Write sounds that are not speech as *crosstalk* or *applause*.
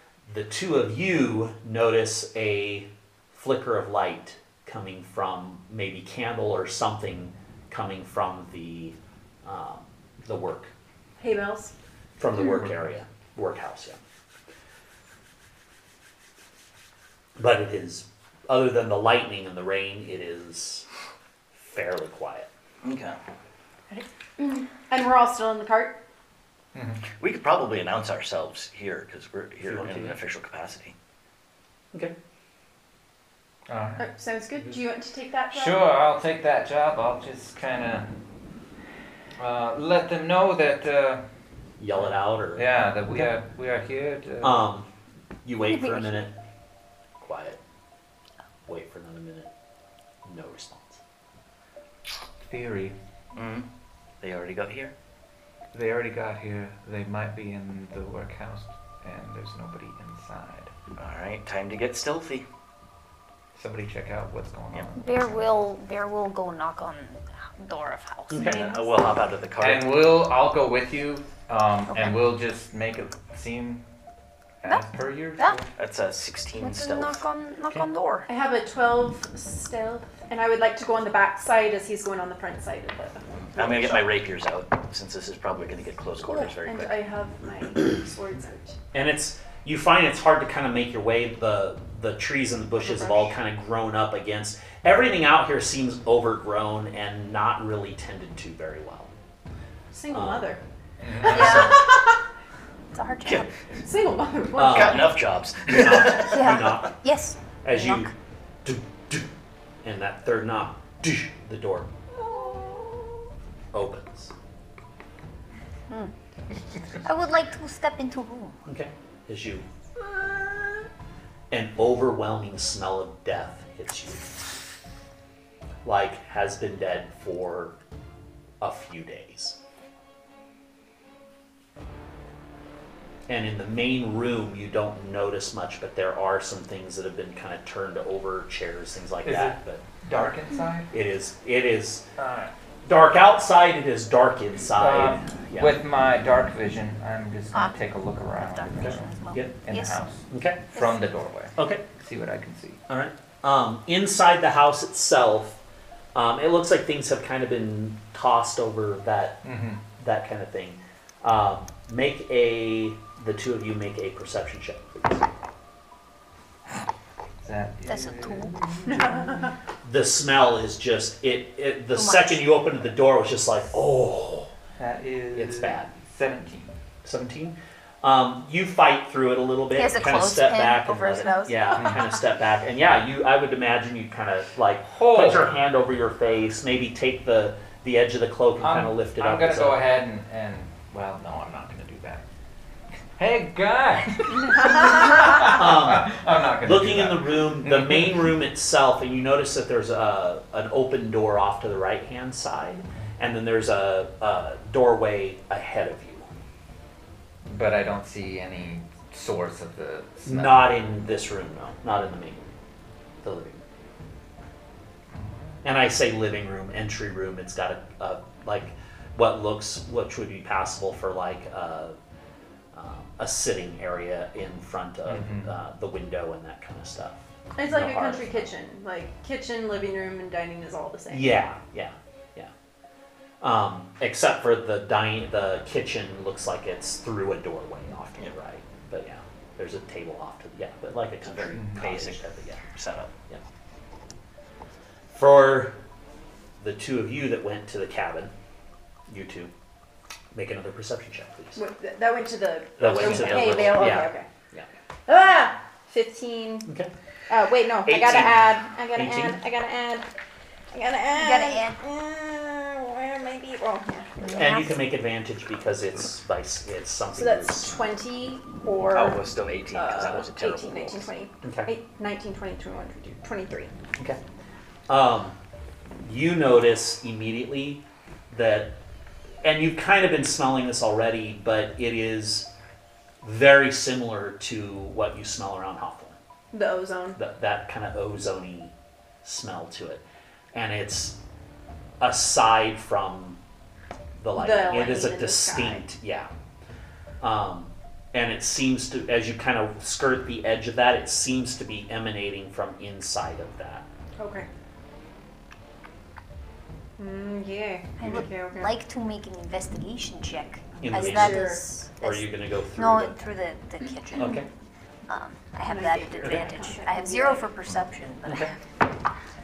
The two of you notice a flicker of light coming from maybe candle or something coming from the um, the work Hay bales. from the work area, workhouse. Yeah. But it is, other than the lightning and the rain, it is fairly quiet. Okay. And we're all still in the cart. We could probably announce ourselves here because we're here you want in to. an official capacity. Okay. *laughs* Alright. Oh, sounds good. Do you want to take that? *laughs* Rob? Sure, I'll take that job. I'll just kind of uh, let them know that uh, Yell it out, or yeah that we are we are here. To, Uh. Um, you wait for a minute. Quiet. Wait for another minute. No response. theory, Mm. They already got here. they already got here. They might be in the workhouse, and there's nobody inside. All right, time to get stealthy. Somebody check out what's going Yep. on. *laughs* Bear will Bear will go knock on the door of house. And I will hop out of the car. And we'll I'll go with you, um, and we'll just make it seem as per your. Yeah. That's a 16 Let's stealth. knock on knock Okay. on door. I have a 12 stealth, and I would like to go on the back side as he's going on the front side of the. I'm gonna get my rapiers out since this is probably gonna get close quarters very and quick. I have my swords out. and it's you find it's hard to kind of make your way the the trees and the bushes have all kind of grown up against everything out here seems overgrown and not really tended to very well Single Um, mother. It's our job. Yeah, Single mother. What? Um, got enough jobs. you *laughs* knock, you Yeah. knock Yes. as you Knock. do, do, and that third knock do, the door opens I would like to step into room. okay as you an overwhelming smell of death hits you like has been dead for a few days and in the main room you don't notice much but there are some things that have been kind of turned over chairs things like Is that Dark inside. but it is it is Alright. dark outside it is dark inside Um, yeah. With my dark vision, I'm just gonna Ah. take a look around Dark in the, vision as well. Yeah. in the Yes. house okay from the doorway. okay See what I can see. All right. Um, inside the house itself, um, it looks like things have kind of been tossed over that Mm-hmm. that kind of thing. Um, make a the two of you make a perception check, please. That That's a tool. The smell is just it. it the Too much. second you opened the door, it was just like, oh, That is. It's bad. Seventeen. seventeen. Um, you fight through it a little bit. He has a kind of step clothespin back and over his let it- nose. *laughs* Yeah, kind of step back, and yeah, you. I would imagine you kind of like Oh. put your hand over your face, maybe take the the edge of the cloak and kind of lift it Um, I'm up. gonna as go a- ahead and, and well, no, I'm not gonna do *laughs* that. Hey, guy. Um, *laughs* I'm not gonna. Looking do in that. the room, the main room itself, and you notice that there's a, an open door off to the right hand side, and then there's a, a doorway ahead of you. But I don't see any source of the smell. Not in this room, no. Not in the main room. The living room. And I say living room, entry room. It's got a, a like what looks, which would be passable for like a, um, a sitting area in front of Mhm. uh, the window and that kind of stuff. It's like No a heart. country kitchen. Like kitchen, living room, and dining is all the same. Yeah, yeah, yeah. Um, except for the dining, the kitchen looks like it's through a doorway off to the right. But yeah, there's a table off to the yeah, but like a country very cottage basic. type of- yeah. setup. For the two of you that went to the cabin, you two, make another perception check, please. Wait, th- That went to the. That went to the okay, little- they all- yeah. okay, Yeah. okay. Ah, fifteen. Okay. Oh wait, no. I 18. gotta add. I gotta 18. add. I gotta add. I gotta add. add. Uh, where maybe? Well, yeah. And you can make advantage because it's by s- it's something. So that's that's- twenty or. Oh, it was still 18 because that uh, was a terrible 18, 19, 20, okay. eight- 19, 20, 21, 22, 23. Okay. Um, you notice immediately that, and you've kind of been smelling this already, but it is very similar to what you smell around Hawthorne. The ozone. That, that kind of ozony smell to it. And it's aside from the lighting, it is lightning a in the sky. distinct, yeah. Um, and it seems to, as you kind of skirt the edge of that, it seems to be emanating from inside of that. Okay. Mm, yeah. I would okay, okay. like to make an investigation check. In as the that basement? is. Or are that's- you gonna go through? No, the- through the, the kitchen. Okay, Um, I have I that think at you're advantage. right. I have zero for perception, but I Okay. have.